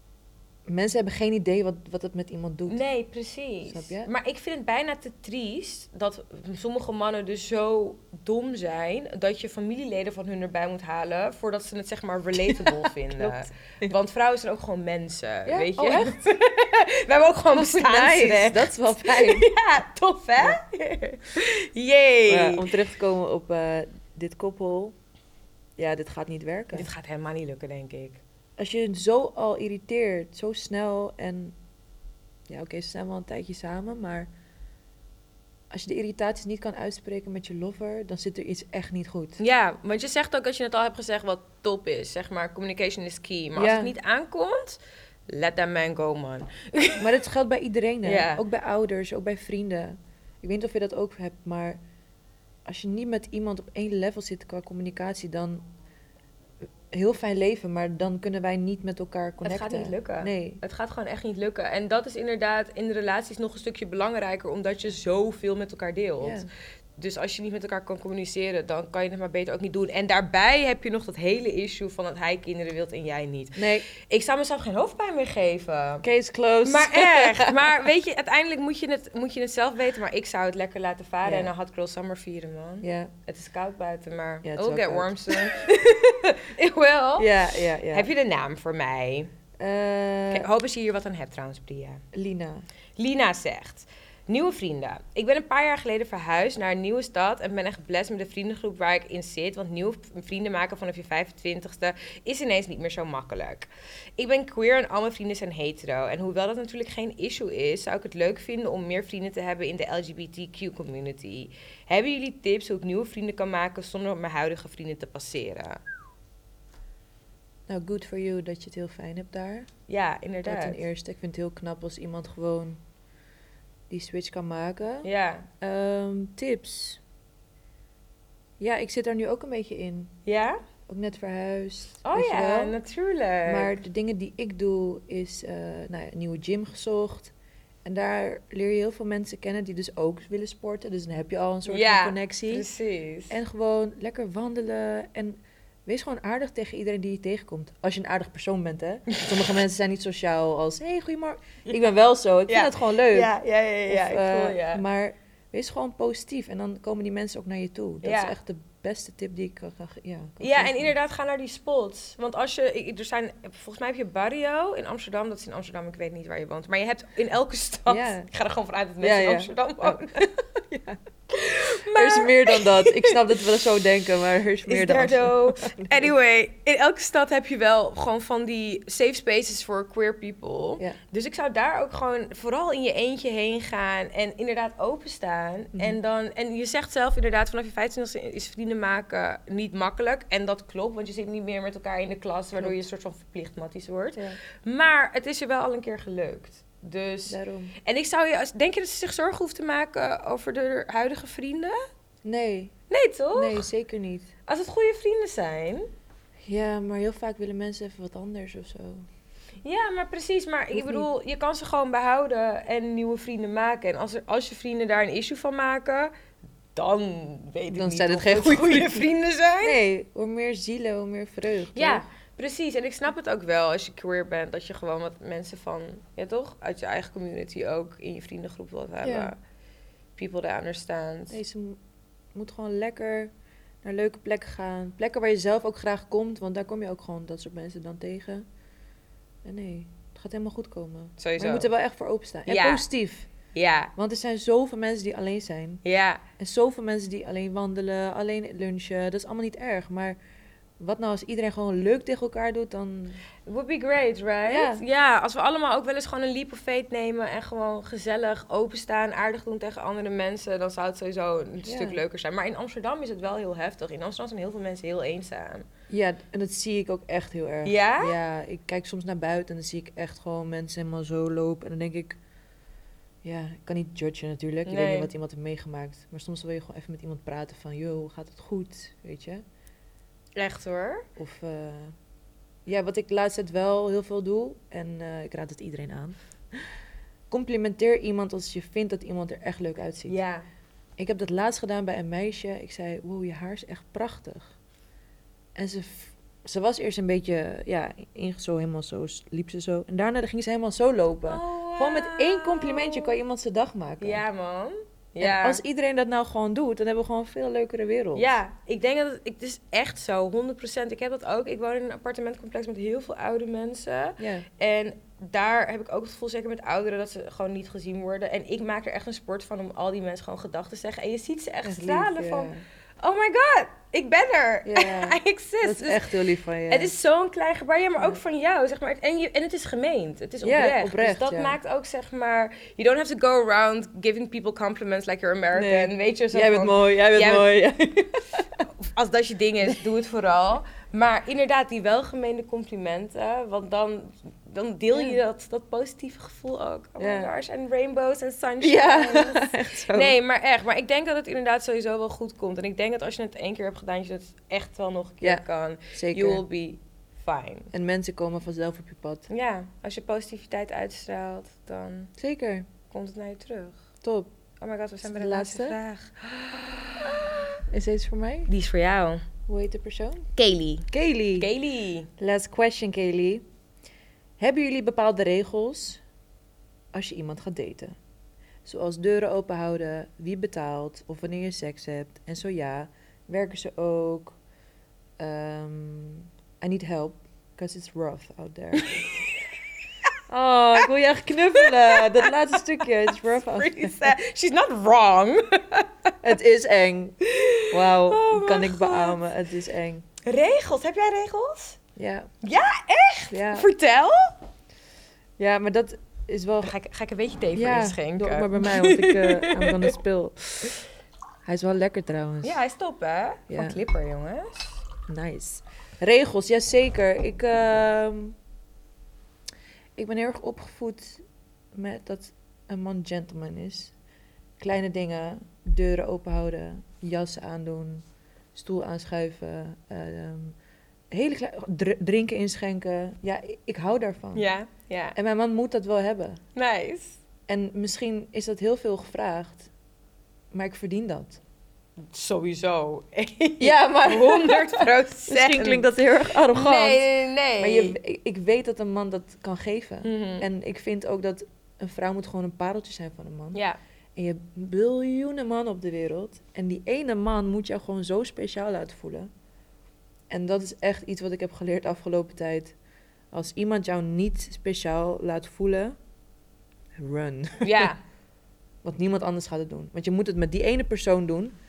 mensen hebben geen idee wat, wat het met iemand doet. Nee, precies. Snap je? Maar ik vind het bijna te triest dat sommige mannen dus zo dom zijn dat je familieleden van hun erbij moet halen voordat ze het zeg maar relatable vinden. klopt. Want vrouwen zijn ook gewoon mensen, Ja? weet je? Oh, echt? We hebben ook gewoon Dat is bestaansrecht. nice. Dat is wel fijn. Ja, tof hè? Jee. Maar om terug te komen op eh, dit koppel. Ja, dit gaat niet werken. Dit gaat helemaal niet lukken, denk ik. als je zo al irriteert, zo snel en ja, oké, ze zijn wel een tijdje samen, maar als je de irritaties niet kan uitspreken met je lover, dan zit er iets echt niet goed. Ja, want je zegt ook als je het al hebt gezegd wat top is. Zeg maar, communication is key. Maar Ja. als het niet aankomt, Let that man go, man. Maar dat geldt bij iedereen, hè? Ja. ook bij ouders, ook bij vrienden. Ik weet niet of je dat ook hebt, maar als je niet met iemand op één level zit qua communicatie, dan eh, heel fijn leven, maar dan kunnen wij niet met elkaar Het connecten. gaat niet lukken. Nee. Het gaat gewoon echt niet lukken. En dat is inderdaad in de relaties nog een stukje belangrijker, omdat je zoveel met elkaar deelt. Ja. Dus als je niet met elkaar kan communiceren, dan kan je het maar beter ook niet doen. En daarbij heb je nog dat hele issue van dat hij kinderen wilt en jij niet. Nee, Ik zou mezelf geen hoofdpijn meer geven. case closed. Maar echt. Maar weet je, uiteindelijk moet je, het, moet je het zelf weten. Maar ik zou het lekker laten varen Ja. en dan had Girl Summer vieren, man. Ja, Het is koud buiten, maar Ja, het is it'll wel get koud. warm soon. It will. ja, ja. ja. Oh. Heb je de naam voor mij? Eh, Ik hoop dat je hier wat aan hebt trouwens, Priya. Lina. Lina zegt... Nieuwe vrienden. Ik ben een paar jaar geleden verhuisd naar een nieuwe stad en ben echt blessed met de vriendengroep waar ik in zit. Want nieuwe v- vrienden maken vanaf je 25ste is ineens niet meer zo makkelijk. Ik ben queer en al mijn vrienden zijn hetero. En hoewel dat natuurlijk geen issue is, zou ik het leuk vinden om meer vrienden te hebben in de LGBTQ community. Hebben jullie tips hoe ik nieuwe vrienden kan maken zonder mijn huidige vrienden te passeren? Nou, good for you dat je het heel fijn hebt daar. Ja, Dat ten inderdaad. eerste. Ik vind het heel knap als iemand gewoon die switch kan maken. Ja. Ehm, tips. Ja, ik zit daar nu ook een beetje in. Ja? Ook net verhuisd. Oh weet je ja, wel. natuurlijk. Maar de dingen die ik doe is eh, nou ja, een nieuwe gym gezocht. En daar leer je heel veel mensen kennen die dus ook willen sporten. Dus dan heb je al een soort Ja, Dus- van connectie. Precies. En gewoon lekker wandelen. En wees gewoon aardig tegen iedereen die je tegenkomt. Als je een aardig persoon bent, hè. Sommige mensen zijn niet sociaal als... hey, goedemorgen. Ik ben wel zo. Ik Ja. vind het gewoon leuk. Ja, ja, ja, ja, Of, ik voel eh, ja. Maar wees gewoon positief. En dan komen die mensen ook naar je toe. Dat Ja. is echt de beste tip die ik kan, kan ge- ja, kan Ja, geven. en inderdaad, ga naar die spots. Want als je, ik- er zijn, volgens mij heb je Barrio in Amsterdam. Dat is in Amsterdam, ik weet niet waar je woont. Maar je hebt in elke stad, Ja. ik ga er gewoon vanuit dat mensen Ja, in ja. Amsterdam wonen. Er is meer dan dat. Ik snap dat we dat zo denken, maar er is meer Is dan daar zo. Anyway, in elke stad heb je wel gewoon van die safe spaces voor queer people. Ja. Dus ik zou daar ook gewoon vooral in je eentje heen gaan en inderdaad openstaan. En, dan, en je zegt zelf inderdaad, vanaf je 25 is vrienden maken niet makkelijk. En dat klopt, want je zit niet meer met elkaar in de klas, waardoor je een soort van verplicht matties wordt. Ja, Maar het is je wel al een keer gelukt. Dus, daarom. en ik zou je, als- denk je dat ze zich zorgen hoeft te maken over de huidige vrienden? Nee, Nee, toch? nee, zeker niet. Als het goede vrienden zijn. Ja, maar heel vaak willen mensen even wat anders of zo. Ja, maar precies. Maar ik Hoeft bedoel, je kan ze gewoon behouden en nieuwe vrienden maken. En als, er, als je vrienden daar een issue van maken, dan weet ik Dan niet zijn het of geen goede goede vrienden. vrienden zijn. Nee, hoe meer zielen, hoe meer vreugd. Ja, hoor. precies. En ik snap het ook wel als je queer bent, dat je gewoon wat mensen van, ja toch, uit je eigen community ook in je vriendengroep wilt hebben. Ja. People that understand. Nee, ze mo- moet gewoon lekker naar leuke plekken gaan. Plekken waar je zelf ook graag komt, want daar kom je ook gewoon dat soort mensen dan tegen. En nee, het gaat helemaal goed komen. Maar Sowieso. je moet er wel echt voor openstaan. En Ja. positief. Ja, Want er zijn zoveel mensen die alleen zijn. ja, En zoveel mensen die alleen wandelen, alleen lunchen. Dat is allemaal niet erg. Maar wat nou als iedereen gewoon leuk tegen elkaar doet, dan... It would be great, right? Ja. Ja, als we allemaal ook wel eens gewoon een leap of faith nemen en gewoon gezellig openstaan, aardig doen tegen andere mensen, dan zou het sowieso een Ja. stuk leuker zijn. Maar in Amsterdam is het wel heel heftig. In Amsterdam zijn heel veel mensen heel eenzaam. Ja, en dat zie ik ook echt heel erg. Ja? Ja, ik kijk soms naar buiten en dan zie ik echt gewoon mensen helemaal zo lopen. En dan denk ik... Ja, ik kan niet judgen natuurlijk. Ik weet Nee. niet wat iemand heeft meegemaakt. Maar soms wil je gewoon even met iemand praten van... Yo, gaat het goed? Weet je? Echt hoor. Of... eh, ja, wat ik laatst tijd wel heel veel doe... En eh, ik raad het iedereen aan. Complimenteer iemand als je vindt dat iemand er echt leuk uitziet. Ja. Ik heb dat laatst gedaan bij een meisje. Ik zei, wow, je haar is echt prachtig. En ze, f- ze was eerst een beetje, ja, in, zo helemaal zo, s- liep ze zo. En daarna ging ze helemaal zo lopen. Gewoon met één complimentje kan iemand zijn dag maken. Oh, Ja, man. En Ja. als iedereen dat nou gewoon doet, dan hebben we gewoon een veel leukere wereld. Ja, ik denk dat het, ik, het is echt zo, 100%. Ik heb dat ook. Ik woon in een appartementcomplex met heel veel oude mensen. Ja. En daar heb ik ook het gevoel, zeker met ouderen, dat ze gewoon niet gezien worden. En ik maak er echt een sport van om al die mensen gewoon gedachten te zeggen. En je ziet ze echt Echt lief, stralen ja. van, oh my god, ik ben er. Ja. I exist. Dat is Dus echt heel lief van je. Het is zo'n klein gebaar, ja, maar ook Ja. van jou, zeg maar. En, je, en het is gemeend, het is Ja, oprecht. dus oprecht, dat ja. maakt ook, zeg maar, you don't have to go around giving people compliments like you're American, Nee. weet je. Zo Jij bent van, mooi, jij bent Jij bent- mooi. als dat je ding is, doe het vooral. Maar inderdaad, die welgemeende complimenten. Want dan, dan deel je Ja. dat, dat positieve gevoel ook. Oh Ja. my gosh, en rainbows en sunshine. Ja, echt zo. Nee, maar echt. Maar ik denk dat het inderdaad sowieso wel goed komt. En ik denk dat als je het één keer hebt gedaan, dat je het echt wel nog een keer Ja, kan. Zeker. You will be fine. En mensen komen vanzelf op je pad. Ja, als je positiviteit uitstraalt, dan Zeker. komt het naar je terug. Top. Oh my god, we zijn de bij de laatste laatste? vraag. Is deze voor mij? Die is voor jou. Hoe heet de persoon? Kaylee. Kaylee. Kaylee. Last question, Kaylee. Hebben jullie bepaalde regels als je iemand gaat daten? Zoals deuren open houden, wie betaalt of wanneer je seks hebt. En zo ja, werken ze ook. Ehm, I need help, because it's rough out there. oh, ik wil je echt knuffelen. Dat laatste stukje, it's rough out Pretty there. sad. She's not wrong. Het is eng. Wauw, Oh, kan mijn ik beamen. Het is eng. Regels. Heb jij regels? Ja, Ja, echt? ja. Vertel. ja, maar dat is wel Ga ik, ga ik een beetje thee voor Ja, je schenken. doe het maar bij mij, want ik eh I'm gonna spill. Hij is wel lekker trouwens. Ja, hij is top, hè? Ja. Van Clipper, jongens. Nice. Regels, jazeker. Ik, ehm, ik ben heel erg opgevoed met dat een man gentleman is. Kleine dingen, deuren open houden, jassen aandoen, stoel aanschuiven, ehm, hele kleine, dr- drinken inschenken. Ja, ik, ik hou daarvan. Ja, ja. En mijn man moet dat wel hebben. Nice. En misschien is dat heel veel gevraagd, maar ik verdien dat. Sowieso. Ja, maar 100 procent. misschien klinkt dat heel erg arrogant. Nee, nee, nee. Maar je, ik- ik weet dat een man dat kan geven. Mhm. En ik vind ook dat een vrouw moet gewoon een pareltje zijn van een man. Ja, En je hebt biljoenen mannen op de wereld. En die ene man moet jou gewoon zo speciaal laten voelen. En dat is echt iets wat ik heb geleerd de afgelopen tijd. Als iemand jou niet speciaal laat voelen, run. ja. Want niemand anders gaat het doen. Want je moet het met die ene persoon doen.